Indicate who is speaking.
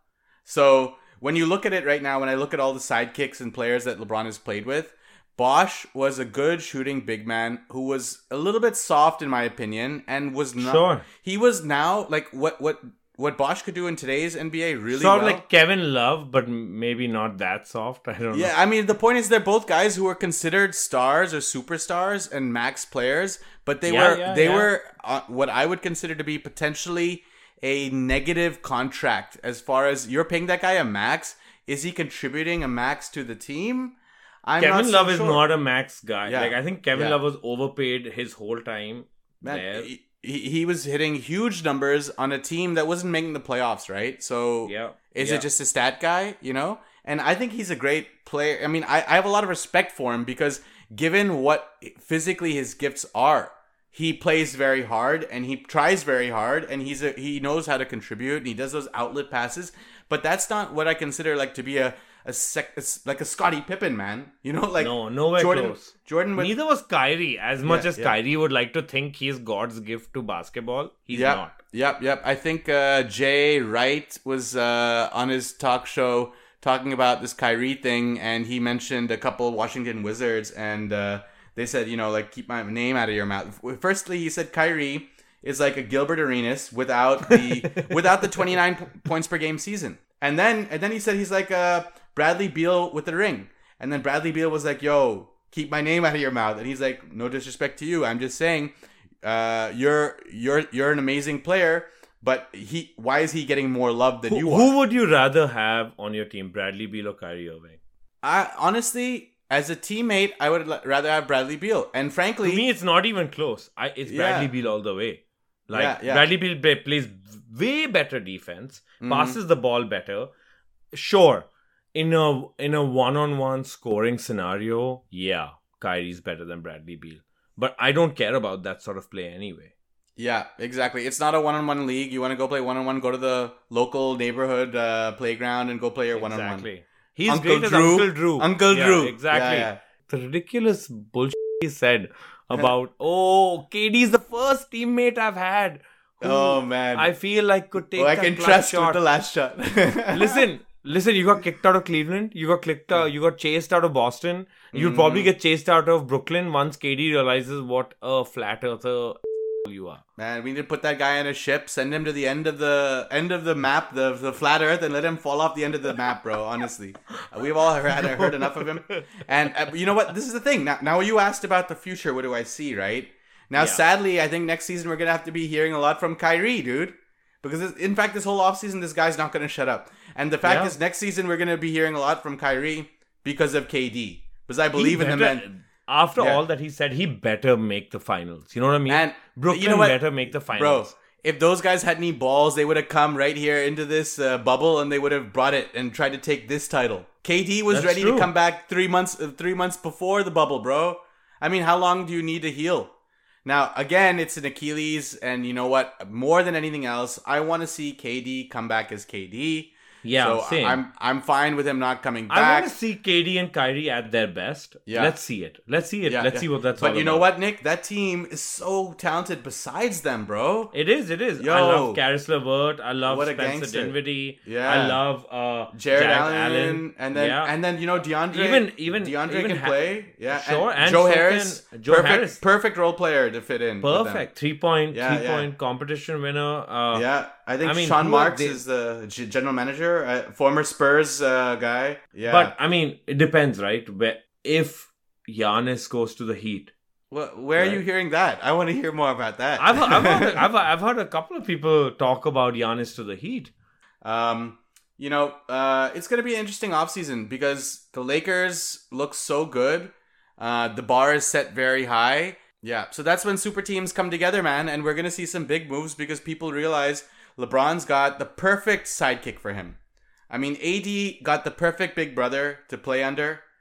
Speaker 1: So when you look at it right now, when I look at all the sidekicks and players that LeBron has played with, Bosh was a good shooting big man who was a little bit soft in my opinion and was not
Speaker 2: Sure.
Speaker 1: he was now like what what what Bosh could do in today's NBA really
Speaker 2: Sort of
Speaker 1: well.
Speaker 2: like Kevin Love, but maybe not that soft. I don't know.
Speaker 1: Yeah, I mean the point is they're both guys who were considered stars or superstars and max players, but they
Speaker 2: Yeah,
Speaker 1: were
Speaker 2: yeah,
Speaker 1: they
Speaker 2: yeah.
Speaker 1: were uh, what I would consider to be potentially a negative contract as far as you're paying that guy a max. Is he contributing a max to the team? I'm
Speaker 2: Kevin
Speaker 1: not so
Speaker 2: Love is
Speaker 1: sure.
Speaker 2: not a max guy.
Speaker 1: Yeah.
Speaker 2: Like I think Kevin
Speaker 1: Yeah.
Speaker 2: Love was overpaid his whole time
Speaker 1: Man,
Speaker 2: there.
Speaker 1: he, he he was hitting huge numbers on a team that wasn't making the playoffs, right? So
Speaker 2: Yeah.
Speaker 1: is
Speaker 2: Yeah.
Speaker 1: it just a stat guy, you know? And I think he's a great player. I mean, I, I have a lot of respect for him because given what physically his gifts are, he plays very hard and he tries very hard and he's a he knows how to contribute and he does those outlet passes. But that's not what I consider like to be a a, sec, a like a Scottie Pippen man. You know, like
Speaker 2: No, nowhere
Speaker 1: Jordan,
Speaker 2: close.
Speaker 1: Jordan with
Speaker 2: Neither was Kyrie. As much
Speaker 1: Yeah,
Speaker 2: as
Speaker 1: yeah.
Speaker 2: Kyrie would like to think he's God's gift to basketball, he's
Speaker 1: yep,
Speaker 2: not.
Speaker 1: Yep, yep. I think uh, Jay Wright was uh, on his talk show talking about this Kyrie thing, and he mentioned a couple Washington Wizards, and uh, they said, you know, like keep my name out of your mouth. Firstly, he said Kyrie is like a Gilbert Arenas without the without the 29 p- points per game season, and then and then he said he's like uh, Bradley Beal with the ring, and then Bradley Beal was like, yo. Keep my name out of your mouth, and he's like, "No disrespect to you. I'm just saying, uh, you're you're you're an amazing player, but he why is he getting more love than
Speaker 2: Who,
Speaker 1: you are?
Speaker 2: who would you rather have on your team, Bradley Beal or Kyrie Irving?
Speaker 1: I honestly, as a teammate, I would l- rather have Bradley Beal, and frankly, To
Speaker 2: me, it's not even close. I, it's
Speaker 1: Yeah.
Speaker 2: Bradley Beal all the way. Like
Speaker 1: Yeah, yeah.
Speaker 2: Bradley Beal play, plays way better defense,
Speaker 1: Mhm.
Speaker 2: passes the ball better. Sure, in a in a one on one scoring scenario, yeah, Kyrie's better than Bradley Beal. But I don't care about that sort of play anyway.
Speaker 1: yeah, exactly. It's not a one-on-one league. You want to go play one-on-one, go to the local neighborhood uh, playground and go play your one-on-one.
Speaker 2: Exactly. He's
Speaker 1: Uncle
Speaker 2: great as
Speaker 1: Drew.
Speaker 2: Uncle Drew.
Speaker 1: Uncle
Speaker 2: Yeah,
Speaker 1: Drew.
Speaker 2: Exactly.
Speaker 1: Yeah, yeah.
Speaker 2: The ridiculous bullshit he said about, oh, KD's the first teammate I've had. who
Speaker 1: Oh man,
Speaker 2: I feel like could take
Speaker 1: oh, I can trust
Speaker 2: shot.
Speaker 1: with the last shot.
Speaker 2: listen, listen. You got kicked out of Cleveland. You got kicked out. You got chased out of Boston. You'll
Speaker 1: Mm-hmm.
Speaker 2: probably get chased out of Brooklyn once KD realizes what a flat earther you are.
Speaker 1: Man, we need to put that guy on a ship, send him to the end of the end of the map, the the flat Earth, and let him fall off the end of the map, bro. Honestly, we've all heard, heard enough of him. And uh, you know what? This is the thing. Now, now you asked about the future. What do I see? Right now,
Speaker 2: Yeah.
Speaker 1: sadly, I think next season we're gonna have to be hearing a lot from Kyrie, dude. Because in fact, this whole offseason, this guy's not gonna shut up. And the fact
Speaker 2: Yeah.
Speaker 1: is, next season we're gonna be hearing a lot from Kyrie because of KD. Because I believe
Speaker 2: He
Speaker 1: in the man.
Speaker 2: After
Speaker 1: Yeah.
Speaker 2: all that he said, he better make the finals. You know what I mean?
Speaker 1: And
Speaker 2: Brooklyn
Speaker 1: you know what?
Speaker 2: better make the finals.
Speaker 1: Bro, if those guys had any balls, they would have come right here into this uh, bubble and they would have brought it and tried to take this title. KD was
Speaker 2: That's
Speaker 1: ready
Speaker 2: true.
Speaker 1: to come back three months uh, three months before the bubble, bro. I mean, how long do you need to heal? Now, again, it's an Achilles, and you know what? More than anything else, I want to see KD come back as KD.
Speaker 2: Yeah,
Speaker 1: so
Speaker 2: same.
Speaker 1: I'm I'm fine with him not coming back.
Speaker 2: I want to see KD and Kyrie at their best.
Speaker 1: Yeah.
Speaker 2: Let's see it. Let's see it.
Speaker 1: Yeah,
Speaker 2: Let's
Speaker 1: yeah.
Speaker 2: see what that's
Speaker 1: about.
Speaker 2: But
Speaker 1: you know
Speaker 2: about.
Speaker 1: what, Nick? That team is so talented. Besides them, bro.
Speaker 2: It is. It is.
Speaker 1: Yo.
Speaker 2: I love Caris LeVert. I love
Speaker 1: What
Speaker 2: Spencer
Speaker 1: gangster.
Speaker 2: Dinwiddie.
Speaker 1: Yeah.
Speaker 2: I love uh,
Speaker 1: Jarrett
Speaker 2: Jack
Speaker 1: Allen, and then
Speaker 2: yeah.
Speaker 1: and then you know DeAndre
Speaker 2: Even- even-
Speaker 1: DeAndre
Speaker 2: even
Speaker 1: can
Speaker 2: Ha-
Speaker 1: play, yeah.
Speaker 2: Sure, and
Speaker 1: Joe
Speaker 2: so
Speaker 1: Harris,
Speaker 2: can- Joe
Speaker 1: perfect,
Speaker 2: Harris.
Speaker 1: perfect role player to fit in.
Speaker 2: perfect three point, three point competition winner. Uh,
Speaker 1: Yeah, I think
Speaker 2: I mean,
Speaker 1: Sean Marks
Speaker 2: they-
Speaker 1: is the general manager, uh, former Spurs uh, guy. Yeah,
Speaker 2: But I mean, it depends, right? Where if Giannis goes to the Heat,
Speaker 1: Wh- where are you hearing that? I want to hear more about that.
Speaker 2: I've I've heard, I've, I've heard a couple of people talk about Giannis to the Heat.
Speaker 1: Um, you know, uh, it's going to be an interesting offseason because the Lakers look so good. Uh, the bar is set very high. Yeah, so that's when super teams come together, man, and we're going to see some big moves because people realize LeBron's got the perfect sidekick for him. I mean, AD got the perfect big brother to play under.